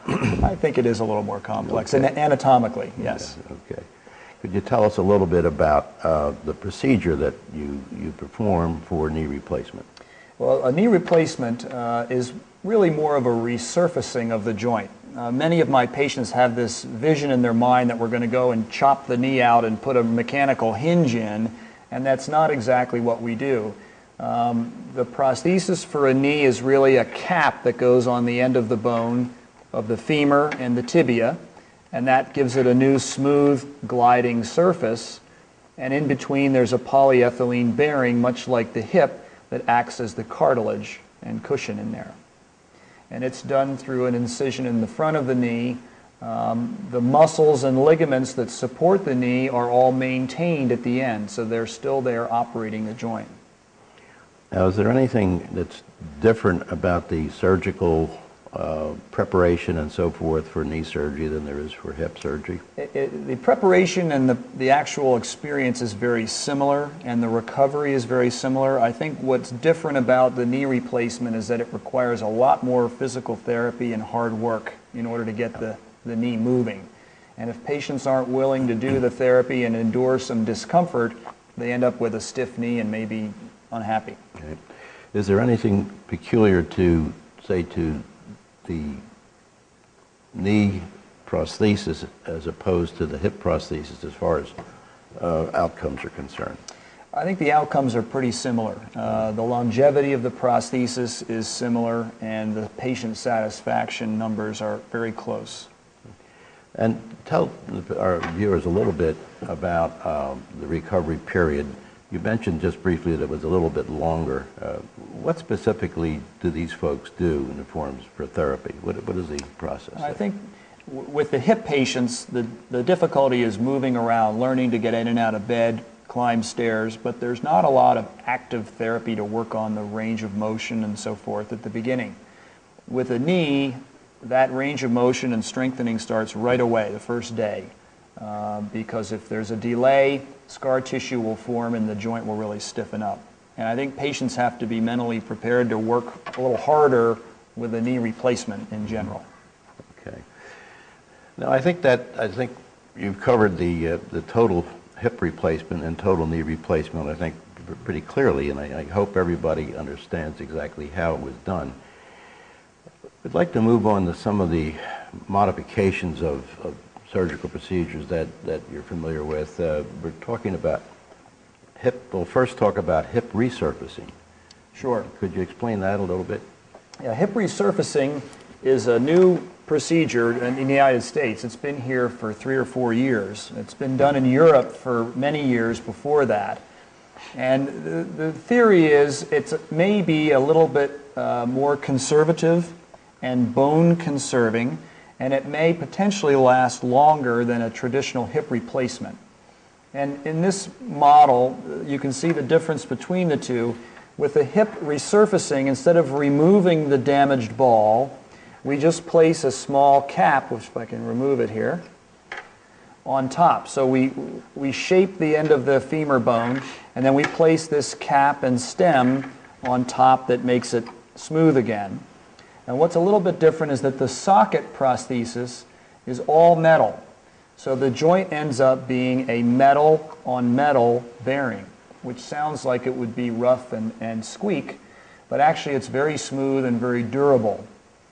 I think it is a little more complex, Okay. and anatomically, yes. Okay. Could you tell us a little bit about uh, the procedure that you, you perform for knee replacement? Well, a knee replacement uh, is really more of a resurfacing of the joint. Uh, many of my patients have this vision in their mind that we're going to go and chop the knee out and put a mechanical hinge in, and that's not exactly what we do. Um, the prosthesis for a knee is really a cap that goes on the end of the bone of the femur and the tibia, and that gives it a new smooth gliding surface. And in between, there's a polyethylene bearing, much like the hip, that acts as the cartilage and cushion in there. And it's done through an incision in the front of the knee. Um, the muscles and ligaments that support the knee are all maintained at the end, so they're still there operating the joint. Now, is there anything that's different about the surgical uh, preparation and so forth for knee surgery than there is for hip surgery? It, it, the preparation and the, the actual experience is very similar, and the recovery is very similar. I think what's different about the knee replacement is that it requires a lot more physical therapy and hard work in order to get the, the knee moving. And if patients aren't willing to do the therapy and endure some discomfort, they end up with a stiff knee and maybe unhappy. Okay. Is there anything peculiar to, say, to the knee prosthesis as opposed to the hip prosthesis as far as uh, outcomes are concerned? I think the outcomes are pretty similar. Uh, the longevity of the prosthesis is similar, and the patient satisfaction numbers are very close. And tell our viewers a little bit about um, the recovery period. You mentioned just briefly that it was a little bit longer. Uh, what specifically do these folks do in the forms for therapy? What, what is the process? I think w- with the hip patients, the, the difficulty is moving around, learning to get in and out of bed, climb stairs, but there's not a lot of active therapy to work on the range of motion and so forth at the beginning. With a knee, that range of motion and strengthening starts right away, the first day, uh, because if there's a delay, scar tissue will form and the joint will really stiffen up. And I think patients have to be mentally prepared to work a little harder with a knee replacement in general. Okay. Now, I think that, I think you've covered the, uh, the total hip replacement and total knee replacement, I think, pretty clearly, and I, I hope everybody understands exactly how it was done. I'd like to move on to some of the modifications of, of surgical procedures that, that you're familiar with. Uh, we're talking about hip, we'll first talk about hip resurfacing. Sure. Could you explain that a little bit? Yeah, hip resurfacing is a new procedure in the United States. It's been here for three or four years. It's been done in Europe for many years before that. And the, the theory is it's maybe a little bit uh, more conservative and bone conserving, and it may potentially last longer than a traditional hip replacement. And in this model, you can see the difference between the two. With the hip resurfacing, instead of removing the damaged ball, we just place a small cap, which if I can remove it here, on top. So we, we shape the end of the femur bone, and then we place this cap and stem on top that makes it smooth again. And what's a little bit different is that the socket prosthesis is all metal. So the joint ends up being a metal on metal bearing, which sounds like it would be rough and, and squeak, but actually it's very smooth and very durable.